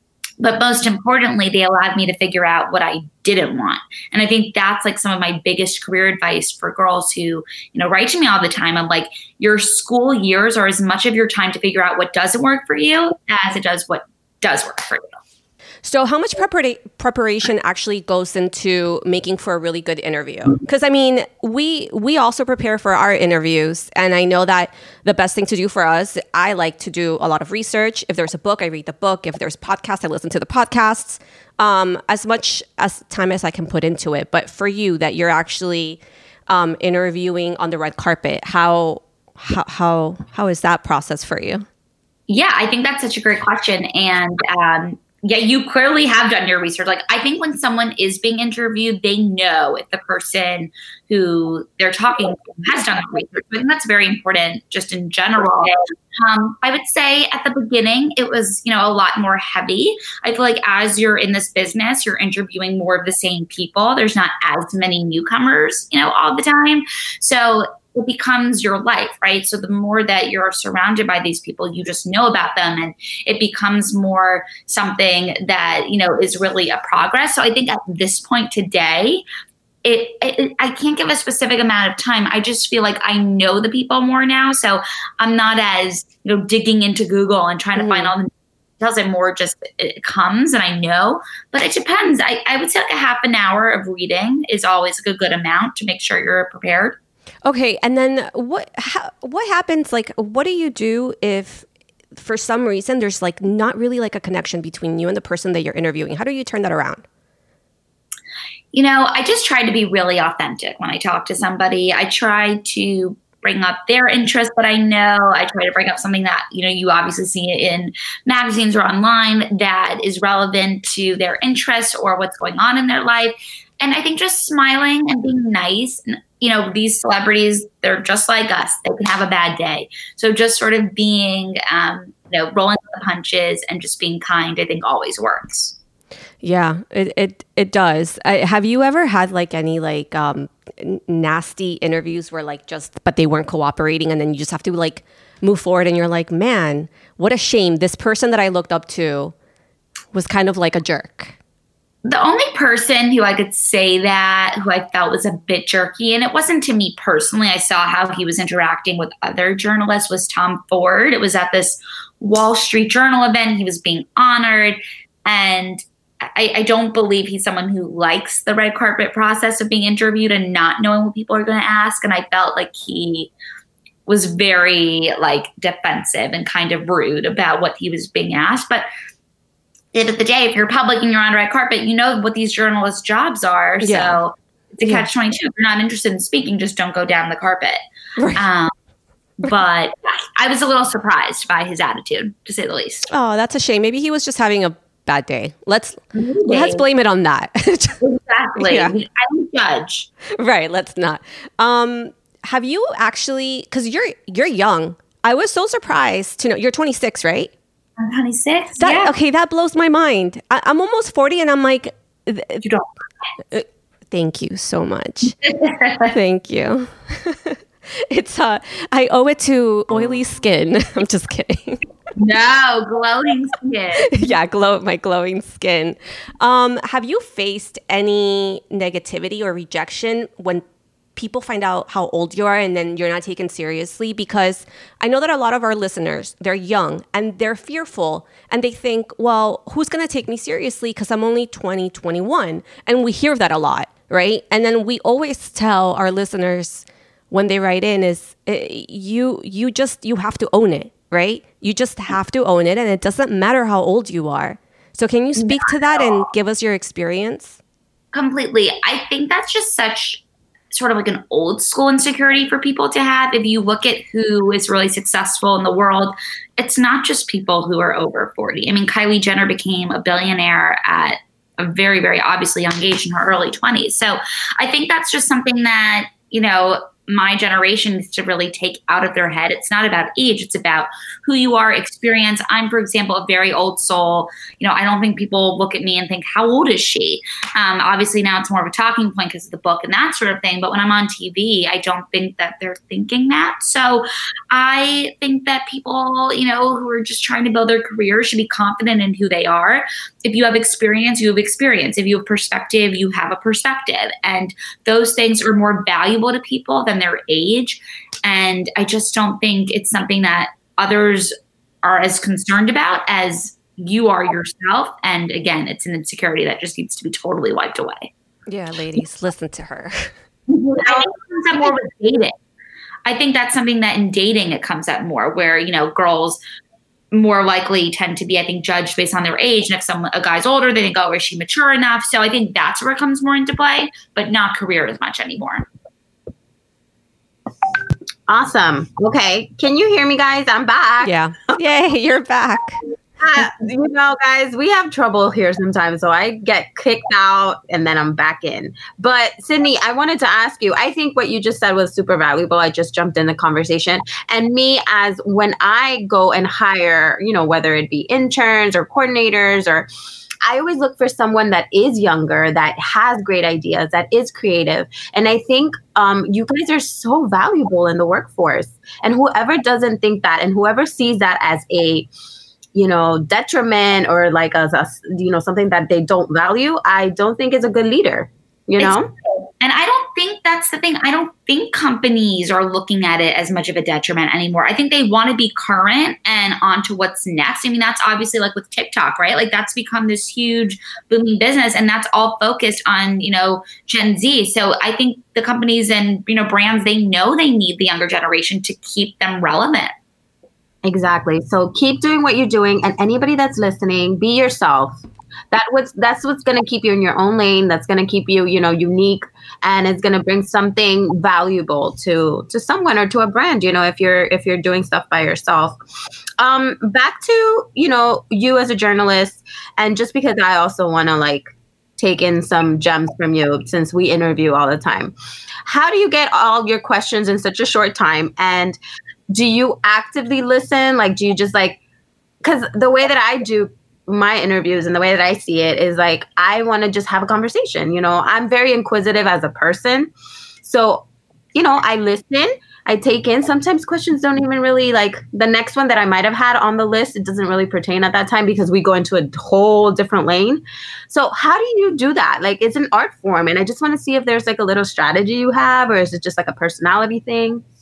but most importantly, they allowed me to figure out what I didn't want. And I think that's like some of my biggest career advice for girls who, you know, write to me all the time. I'm like, your school years are as much of your time to figure out what doesn't work for you as it does what does work for you. So, how much prepara- preparation actually goes into making for a really good interview? Because I mean, we we also prepare for our interviews, and I know that the best thing to do for us, I like to do a lot of research. If there's a book, I read the book. If there's podcasts, I listen to the podcasts. Um, as much as time as I can put into it. But for you, that you're actually um, interviewing on the red carpet, how how how how is that process for you? Yeah, I think that's such a great question, and um, yeah, you clearly have done your research. Like, I think when someone is being interviewed, they know if the person who they're talking to has done the research. I think that's very important just in general. Um, I would say at the beginning, it was, you know, a lot more heavy. I feel like as you're in this business, you're interviewing more of the same people. There's not as many newcomers, you know, all the time. So it becomes your life, right? So the more that you're surrounded by these people, you just know about them and it becomes more something that, you know, is really a progress. So I think at this point today, it, it, I can't give a specific amount of time. I just feel like I know the people more now, so I'm not as you know digging into Google and trying mm. to find mm. all the details. And more just it comes and I know, but it depends. I, I would say like a half an hour of reading is always like a good amount to make sure you're prepared. Okay, and then what what happens like what do you do if for some reason there's like not really like a connection between you and the person that you're interviewing? How do you turn that around? You know, I just try to be really authentic when I talk to somebody. I try to bring up their interest that I know. I try to bring up something that, you know, you obviously see it in magazines or online that is relevant to their interests or what's going on in their life. And I think just smiling and being nice and you know, these celebrities, they're just like us. They can have a bad day. So just sort of being, um, you know, rolling the punches and just being kind, I think always works. Yeah, it it, it does. I, have you ever had like any like um, nasty interviews where like just but they weren't cooperating and then you just have to like move forward and you're like, man, what a shame. This person that I looked up to was kind of like a jerk. The only person who I could say that who I felt was a bit jerky, and it wasn't to me personally, I saw how he was interacting with other journalists, was Tom Ford. It was at this Wall Street Journal event. He was being honored. And I, I, don't believe he's someone who likes the red carpet process of being interviewed and not knowing what people are going to ask. And I felt like he was very like defensive and kind of rude about what he was being asked. But end of the day, if you're public and you're on the red carpet, you know what these journalists' jobs are. Yeah. So it's a catch twenty two. If you're not interested in speaking, just don't go down the carpet. Right. Um, but I was a little surprised by his attitude, to say the least. Oh, that's a shame. Maybe he was just having a bad day. Let's Maybe. let's blame it on that. exactly. Yeah. I don't judge. Right. Let's not. Um, have you actually? Because you're you're young. I was so surprised to know you're 26, right? I'm 26. That, yeah. Okay, that blows my mind. I, am almost 40, and I'm like, you don't. Uh, thank you so much. thank you. it's uh, I owe it to oily skin. I'm just kidding. No, glowing skin. yeah, glow my glowing skin. Um, have you faced any negativity or rejection when people find out how old you are and then you're not taken seriously because I know that a lot of our listeners, they're young and they're fearful and they think, well, who's going to take me seriously because I'm only 20, 21. And we hear that a lot, right? And then we always tell our listeners when they write in is eh, you you just you have to own it, right? You just have to own it and it doesn't matter how old you are. So can you speak to that and give us your experience? Completely. I think that's just such sort of like an old school insecurity for people to have. If you look at who is really successful in the world, it's not just people who are over 40. I mean, Kylie Jenner became a billionaire at a very, very obviously young age in her early 20s. So I think that's just something that, you know, my generation needs to really take out of their head. It's not about age, it's about who you are, experience. I'm, for example, a very old soul. You know, I don't think people look at me and think, how old is she? Um, obviously, now it's more of a talking point because of the book and that sort of thing. But when I'm on TV, I don't think that they're thinking that. So I think that people, you know, who are just trying to build their career should be confident in who they are. If you have experience, you have experience. If you have perspective, you have a perspective. And those things are more valuable to people than their age. And I just don't think it's something that others are as concerned about as you are yourself. And again, it's an insecurity that just needs to be totally wiped away. Yeah, ladies, listen to her. I think that more with dating. I think that's something that in dating it comes up more, where you know girls more likely tend to be, I think, judged based on their age. And if someone a guy's older, they think, oh, is she mature enough? So I think that's where it comes more into play, but not career as much anymore. Awesome. Okay. Can you hear me, guys? I'm back. Yeah. Yay, you're back. Uh, you know, guys, we have trouble here sometimes. So I get kicked out and then I'm back in. But Sydney, I wanted to ask you I think what you just said was super valuable. I just jumped in the conversation. And me, as when I go and hire, you know, whether it be interns or coordinators or I always look for someone that is younger, that has great ideas, that is creative. And I think um, you guys are so valuable in the workforce. And whoever doesn't think that, and whoever sees that as a you know detriment or like as a you know something that they don't value, I don't think is a good leader. You know. And I don't think that's the thing. I don't think companies are looking at it as much of a detriment anymore. I think they want to be current and on to what's next. I mean, that's obviously like with TikTok, right? Like that's become this huge booming business and that's all focused on, you know, Gen Z. So I think the companies and, you know, brands, they know they need the younger generation to keep them relevant. Exactly. So keep doing what you're doing and anybody that's listening, be yourself that what's that's what's going to keep you in your own lane that's going to keep you you know unique and it's going to bring something valuable to to someone or to a brand you know if you're if you're doing stuff by yourself um back to you know you as a journalist and just because i also want to like take in some gems from you since we interview all the time. How do you get all your questions in such a short time? And do you actively listen? Like, do you just like, because the way that I do my interviews and the way that I see it is like, I want to just have a conversation. You know, I'm very inquisitive as a person. So, you know, I listen I take in. Sometimes questions don't even really like the next one that I might have had on the list. It doesn't really pertain at that time because we go into a whole different lane. So how do you do that? Like it's an art form, and I just want to see if there's like a little strategy you have, or is it just like a personality thing?